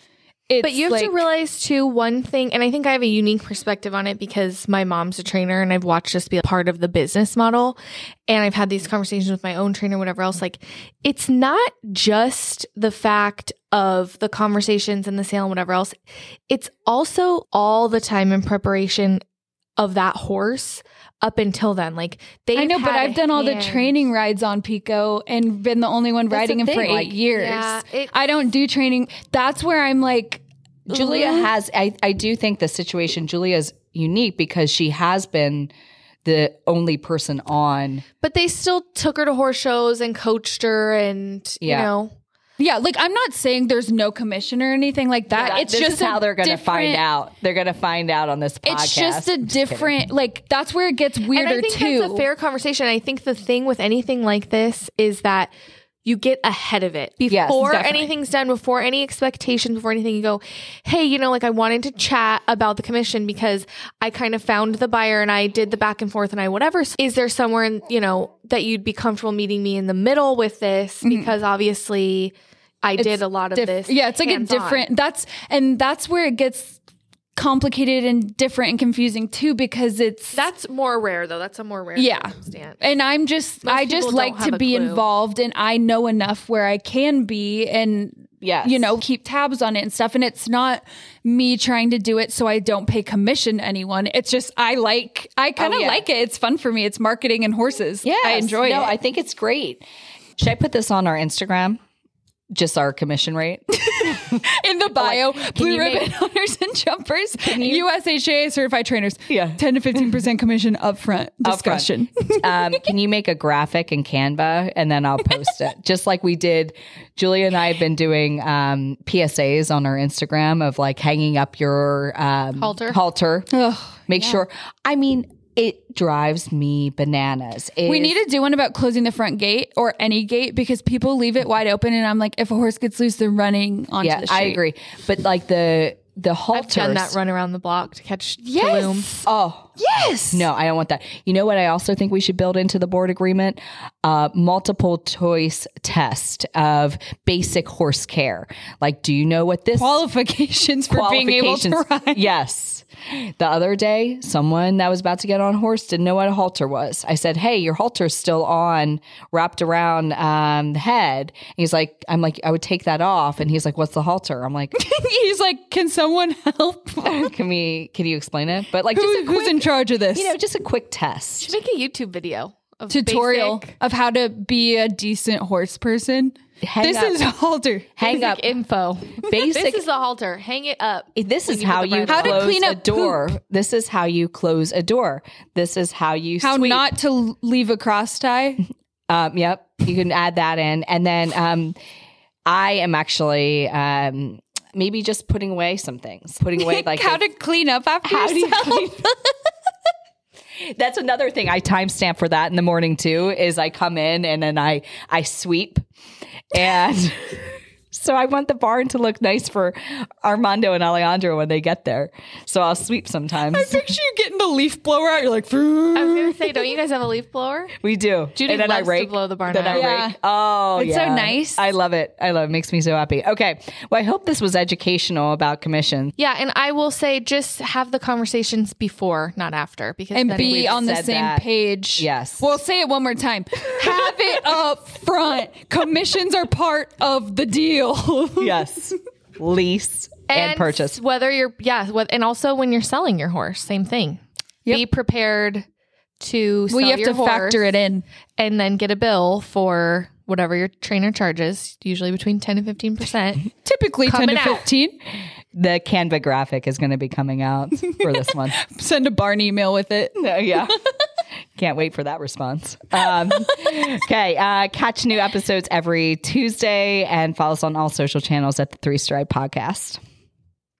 it's But you have to like- realize too one thing, and I think I have a unique perspective on it because my mom's a trainer and I've watched this be a part of the business model. And I've had these conversations with my own trainer, whatever else. Like, it's not just the fact of the conversations and the sale and whatever else, it's also all the time in preparation of that horse up until then. Like, they I know, but I've done all the training rides on Pico and been the only one That's the riding him for thing, eight like- years. Yeah, it- I don't do training. That's where I'm like, Julia Ugh. has I, I do think the situation Julia is unique because she has been the only person on But they still took her to horse shows and coached her, and, Yeah. you know. yeah, like I'm not saying there's no commission or anything like that. it's This just is how a they're gonna find different- out. They're gonna find out on this podcast. It's just a different, like that's where it gets weirder and I think too. That's a fair conversation. I think the thing with anything like this is that you get ahead of it Yes, before definitely. anything's done, before any expectations, before anything. You go, hey, you know, like I wanted to chat about the commission because I kind of found the buyer and I did the back and forth and I whatever. So is there somewhere in you know that you'd be comfortable meeting me in the middle with this because obviously. I did a lot of Mm-hmm. diff- this. Yeah, it's like a hands-on. different. That's and that's where it gets complicated and different and confusing too because it's That's more rare though. That's a more rare Yeah. circumstance. and I'm just I just people like don't have to a be clue. involved and I know enough where I can be and Yes. you know keep tabs on it and stuff and it's not me trying to do it so I don't pay commission to anyone it's just I like I kind of Oh, yeah. like it it's fun for me it's marketing and horses Yeah, I enjoy no, it I think it's great. Should I put this on our Instagram? Just our commission rate. in the bio blue you ribbon make- owners and jumpers USHA certified trainers Yeah. 10 to 15% commission upfront discussion Um, can you make a graphic in Canva and then I'll post it? Just like we did. Julia and I have been doing um, PSAs on our Instagram of like hanging up your um, Halter. Halter. Ugh, Make sure. I mean, it drives me bananas. It We is- need to do one about closing the front gate or any gate because people leave it wide open, and I'm like, if a horse gets loose, they're running onto Yeah, the street. I agree. But like the the halters. I've done that run around the block to catch Yes. Tulum. Oh yes. No, I don't want that. You know what? I also think we should build into the board agreement uh, multiple choice test of basic horse care. Like, do you know what this Qualifications for being able to qualifications- ride. Yes. The other day, someone that was about to get on a horse didn't know what a halter was. I said, "Hey, your halter's still on, wrapped around um, the head." And he's like, "I'm like, I would take that off." And he's like, "What's the halter?" I'm like, He's like, can someone help? "Can we? Can you explain it?" But like, just Who, a who's in charge of this? you know, just a quick test. Make a YouTube video of Tutorial basic- of how to be a decent horse person. Hang this up. is halter. Hang basic up. info. Basic. this is the halter. Hang it up. This is you how put the you bridle on. How to close clean a up door. This is how you close a door. This is how you How sweep. not to leave a cross tie. Um, yep, you can add that in, and then um, I am actually um, maybe just putting away some things, putting away like how the- to clean up after how do you yourself. clean- That's another thing I timestamp for that in the morning too. Is I come in and then I I sweep, and so I want the barn to look nice for Armando and Alejandro when they get there. So I'll sweep sometimes. Picture you getting the leaf blower out. You're like, "Vroom." I was gonna say, don't you guys have a leaf blower? We do. Judy and then I loves to rake, blow the barn Then I out. Yeah. rake. Oh, It's so yeah. nice. I love it. I love it. Makes me so happy. Okay. Well, I hope this was educational about commission. Yeah, and I will say, just have the conversations before, not after, because and then be we've on the said same that. page. Yes. We'll say it one more time. Have it up front. Commissions are part of the deal. Yes. Lease and, purchase. Whether you're, yeah, what, and also when you're selling your horse, same thing. Be prepared to. Sell well, you have your to factor horse it in. and then get a bill for whatever your trainer charges, usually between ten and fifteen percent. Typically 10 Coming to out. 15. The Canva graphic is going to be coming out for this one. Send a barn email with it. No, yeah. Can't wait for that response. Um, okay. Uh, catch new episodes every Tuesday and follow us on all social channels at the Three Stride Podcast.